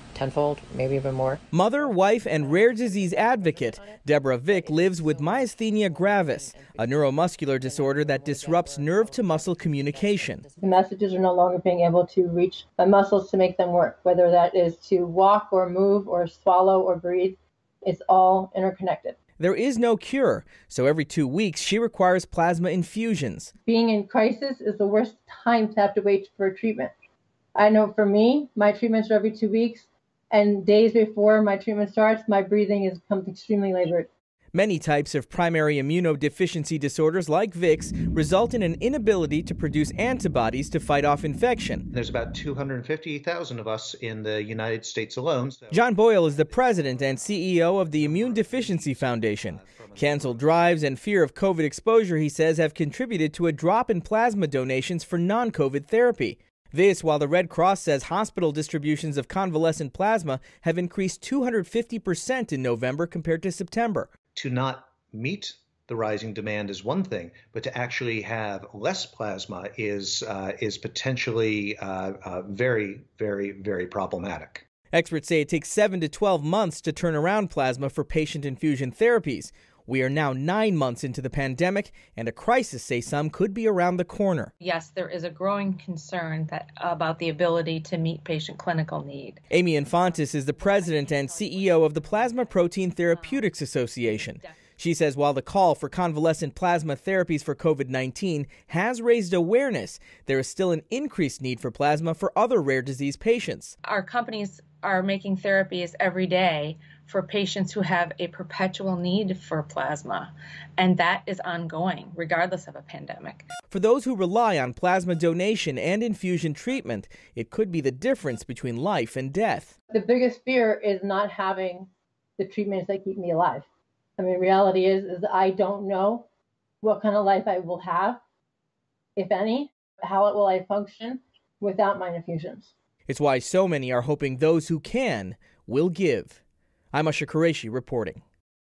tenfold, maybe even more. Mother, wife, and rare disease advocate Deborah Vick lives with myasthenia gravis, a neuromuscular disorder that disrupts nerve to muscle communication. The messages are no longer being able to reach the muscles to make them work, whether that is to walk or move or swallow or breathe. It's all interconnected. There is no cure, so every two weeks she requires plasma infusions. Being in crisis is the worst time to have to wait for treatment. I know for me, my treatments are every two weeks, and days before my treatment starts, my breathing has become extremely labored. Many types of primary immunodeficiency disorders, like Vick's, result in an inability to produce antibodies to fight off infection. There's about 250,000 of us in the United States alone. So. John Boyle is the president and CEO of the Immune Deficiency Foundation. Canceled drives and fear of COVID exposure, he says, have contributed to a drop in plasma donations for non COVID therapy. This while the Red Cross says hospital distributions of convalescent plasma have increased 250% in November compared to September. To not meet the rising demand is one thing, but to actually have less plasma is uh, is potentially uh, uh, very, very, very problematic. Experts say it takes 7 to 12 months to turn around plasma for patient infusion therapies. We are now nine months into the pandemic, and a crisis, say some, could be around the corner. Yes, there is a growing concern that about the ability to meet patient clinical need. Amy Efantis is the president and CEO of the Plasma Protein Therapeutics Association. She says while the call for convalescent plasma therapies for COVID 19 has raised awareness, there is still an increased need for plasma for other rare disease patients. Our companies are making therapies every day for patients who have a perpetual need for plasma, and that is ongoing regardless of a pandemic. For those who rely on plasma donation and infusion treatment, it could be the difference between life and death. The biggest fear is not having the treatments that keep me alive. I mean, reality is is I don't know what kind of life I will have, if any. How will I function without my infusions? It's why so many are hoping those who can will give. I'm Usher Qureshi reporting.